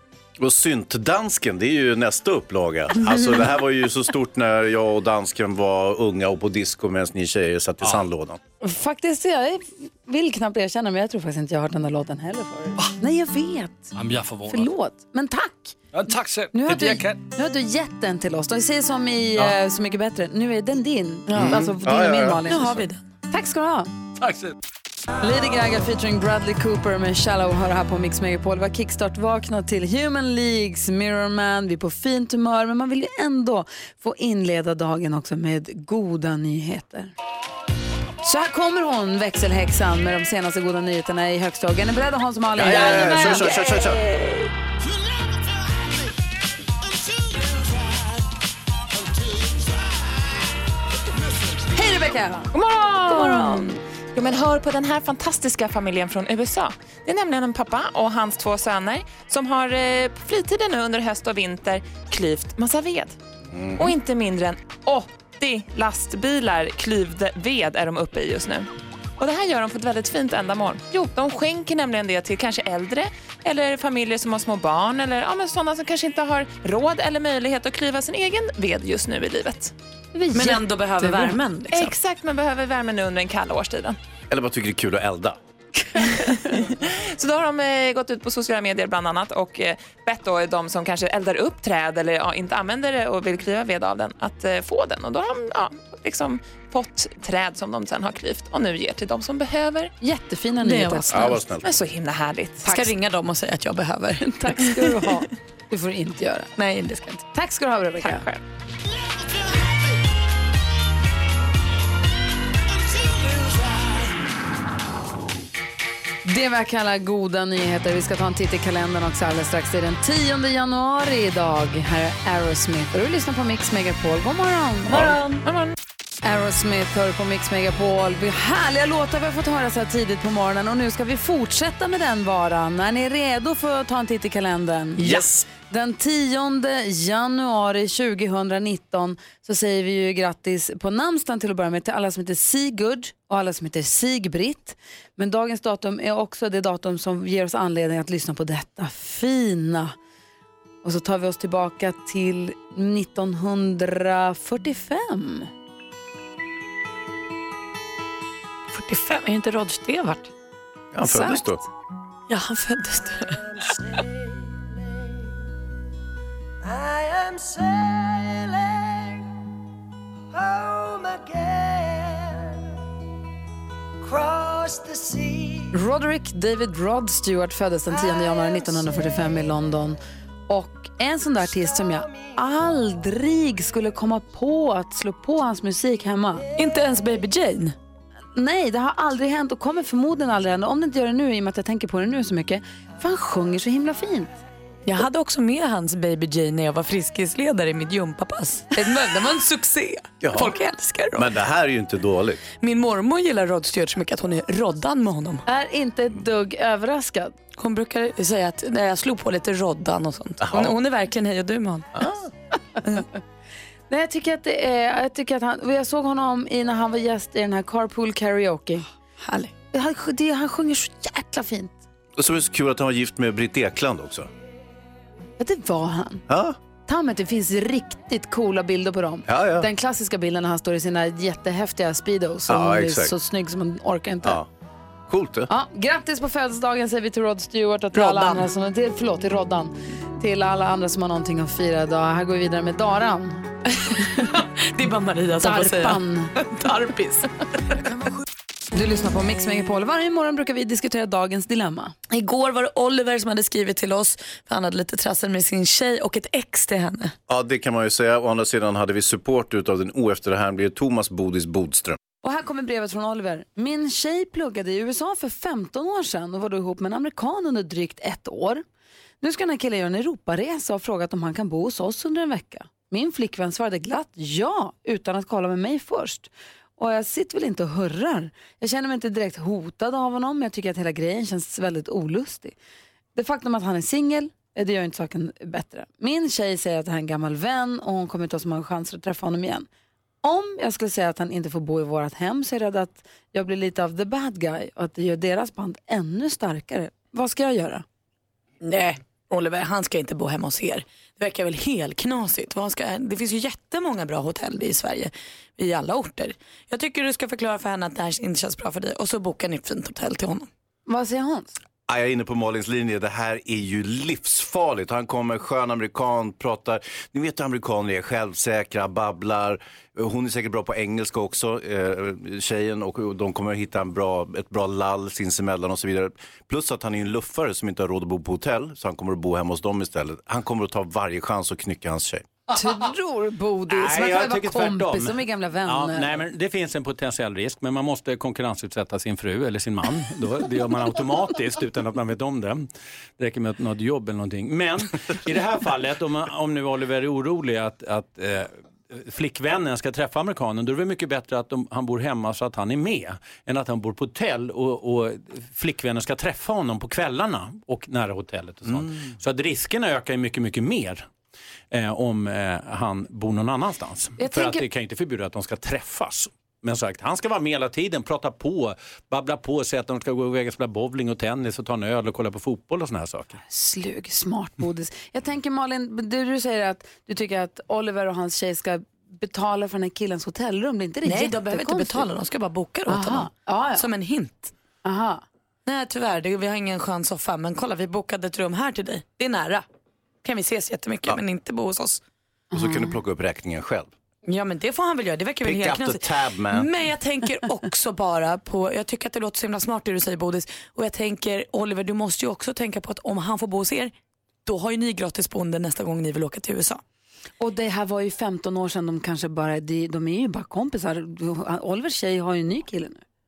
Och syntdansken, det är ju nästa upplaga. Alltså det här var ju så stort när jag och dansken var unga och på disco medan ni tjejer satt i sandlådan. Faktiskt, jag vill knappt erkänna men jag tror faktiskt inte jag har hört den där låten heller förut. Nej, jag vet. Jamen, jag är förvånad. Förlåt. Men tack. Ja, tack själv. Nu det har, är det du, jag kan. nu har du gett den till oss. De säger som i eh, Så mycket bättre. Nu är den din. Alltså Mm. din Ja, och ja, min ja. Malin. Nu har vi den. Tack ska du ha. Tack själv. Lady Gaga featuring Bradley Cooper med Shallow hör här på Mix Megapol. Vi har kickstart-vaknat till Human Leagues, Mirror Man. Vi är på fint humör, men man vill ju ändå få inleda dagen också med goda nyheter. Så här kommer hon, växelhäxan, med de senaste goda nyheterna i högstågen. Är ni beredda, Hans och Malin? Jajamän! Kör, kör, kör, kör, kör. Hej Rebecca! God morgon! Jo, men hör på den här fantastiska familjen från USA. Det är nämligen en pappa och hans två söner som har eh, på fritiden nu under höst och vinter klyvt massa ved. Och inte mindre än 80 lastbilar klyvd ved är de uppe i just nu. Och Det här gör de för ett väldigt fint ändamål. Jo, de skänker nämligen det till kanske äldre eller familjer som har små barn eller ja, men sådana som kanske inte har råd eller möjlighet att klyva sin egen ved just nu i livet. Men ändå behöver värmen. Liksom. Exakt, man behöver värmen nu under den kalla årstiden. Eller bara tycker det är kul att elda. Så då har de eh, gått ut på sociala medier bland annat och eh, bett då de som kanske eldar upp träd eller ja, inte använder det och vill klyva ved av den att eh, få den. Och då har de ja, liksom fått träd som de sen har klyvt och nu ger till de som behöver. Jättefina Det nyheter. var Ja, vad snällt. Men så himla härligt. Jag ska ringa dem och säga att jag behöver. Tack ska du ha. Det får du inte göra. Nej, det ska jag inte. Tack ska du ha, Rebecca. Tack själv. Det vi kallar goda nyheter. Vi ska ta en titt i kalendern också alldeles strax. Det är den 10 januari idag. Här är Aerosmith och du lyssnar på Mix Megapol. God morgon! Ja, men- Aerosmith hör på Mix Megapol. Vi härliga låtar vi har fått höra så här tidigt på morgonen och nu ska vi fortsätta med den varan. Är ni redo för att ta en titt i kalendern? Yes! Den 10 januari 2019 så säger vi ju grattis på namnsdagen till att börja med till alla som heter Sigurd och alla som heter Sigbritt. Men dagens datum är också det datum som ger oss anledning att lyssna på detta fina. Och så tar vi oss tillbaka till 1945. 45, är inte Rod Stewart? Han föddes då. Ja, han föddes då. Roderick David Rod Stewart föddes den 10 januari 1945 i London. Och en sån där artist som jag aldrig skulle komma på att slå på hans musik hemma. Inte ens Baby Jane. Nej, det har aldrig hänt och kommer förmodligen aldrig hända. Om det inte gör det nu, i och med att jag tänker på det nu så mycket. För han sjunger så himla fint. Jag hade också med hans Baby Jane när jag var friskisledare i mitt gympapass. Det var det var en succé. Jaha. Folk älskar Rod. Men det här är ju inte dåligt. Min mormor gillar Rod Stewart så mycket att hon är Roddan med honom. Är inte ett dugg överraskad. Hon brukar säga att när jag slog på lite Roddan och sånt. Hon, hon är verkligen hej och du med honom. Nej, jag tycker att, det är, jag, tycker att han, och jag såg honom i, när han var gäst i den här Carpool Karaoke. Härlig. Han, det, han sjunger så jäkla fint. Och så är det så kul att han var gift med Britt Ekland också. Ja, det var han. Ja, Ta mig att det finns riktigt coola bilder på dem. ja. ja. Den klassiska bilden när han står i sina jättehäftiga speedos. Som Ja, är exakt. så snygg som man orkar inte. Ja. ja. Coolt det. grattis på födelsedagen säger vi till Rod Stewart och till alla Roddan. andra som, till, förlåt, till Roddan. Till alla andra som har någonting att fira idag. Här går vi vidare med Daran. Det är bara Maria som får säga. Darpan. Tarpis. Du lyssnar på Mix Megapol. Varje morgon brukar vi diskutera dagens dilemma. Igår var det Oliver som hade skrivit till oss för han hade lite trassel med sin tjej och ett ex till henne. Ja, det kan man ju säga. Å andra sidan hade vi support utav den oefterhärmlige Thomas Bodis Bodström. Och här kommer brevet från Oliver. Min tjej pluggade i USA för 15 år sedan och var då ihop med en amerikan under drygt ett år. Nu ska den här killen göra en Europaresa och frågat om han kan bo hos oss under en vecka. Min flickvän svarade glatt ja utan att kolla med mig först. Och jag sitter väl inte och hurrar. Jag känner mig inte direkt hotad av honom men jag tycker att hela grejen känns väldigt olustig. Det faktum att han är singel, eh, det gör inte saken bättre. Min tjej säger att han är en gammal vän och hon kommer inte ha så många chanser att träffa honom igen. Om jag skulle säga att han inte får bo i vårt hem så är jag rädd att jag blir lite av the bad guy och att det gör deras band ännu starkare. Vad ska jag göra? Nej, Oliver han ska inte bo hemma hos er. Det verkar väl helt knasigt. Vad ska, det finns ju jättemånga bra hotell i Sverige, i alla orter. Jag tycker du ska förklara för henne att det här inte känns bra för dig och så bokar ni ett fint hotell till honom. Vad säger Hans? Ja, Ah, jag är inne på Malins linje. Det här är ju livsfarligt. Han kommer, skön amerikan, pratar. Ni vet hur amerikaner är, självsäkra, babblar. Hon är säkert bra på engelska också, eh, tjejen. Och de kommer hitta en bra, ett bra lall sinsemellan och så vidare. Plus att han är en luffare som inte har råd att bo på hotell. Så han kommer att bo hemma hos dem istället. Han kommer att ta varje chans och knycka hans tjej. Tror Bodis. Nej, jag Man kan ju tycker vara tvärtom. kompis, de är gamla Ja, vänner. nej, men det finns en potentiell risk, men man måste konkurrensutsätta sin fru eller sin man. Då, det gör man automatiskt utan att man vet om det. Det räcker med något jobb eller någonting. Men i det här fallet, om, om nu Oliver är orolig att, att eh, flickvännen ska träffa amerikanen, då är det väl mycket bättre att de, han bor hemma så att han är med, än att han bor på hotell och, och flickvännen ska träffa honom på kvällarna och nära hotellet och sånt. Mm. Så att riskerna ökar ju mycket, mycket mer. Eh, om eh, han bor någon annanstans. Jag För tänker- att det kan ju inte förbjuda att de ska träffas. Men som sagt, han ska vara med hela tiden, prata på, babbla på, säga att de ska gå iväg och spela bowling och tennis och ta en öl och kolla på fotboll och såna här saker. Slug, smart Bodis. Jag tänker Malin, det du säger att du tycker att Oliver och hans tjej ska betala för den här killens hotellrum, blir inte det Nej, de behöver inte jättekonstigt? betala, de ska bara boka det åt Aha. honom. Ja, ja. Som en hint. Aha. Nej tyvärr, det, vi har ingen skön soffa, men kolla vi bokade ett rum här till dig. Det är nära. Kan vi ses jättemycket men inte bo hos oss. Och så kan du plocka upp räkningen själv. Ja men det får han väl göra, det verkar väl Pick helt up the knasigt. tab, man. Men jag tänker också bara på, jag tycker att det låter så himla smart det du säger Bodis. Och jag tänker Oliver du måste ju också tänka på att om han får bo hos er, då har ju ni gratis boende nästa gång ni vill åka till USA. Och det här var ju 15 år sedan, de kanske bara, de, de är ju bara kompisar. Olivers tjej har ju en ny kille nu.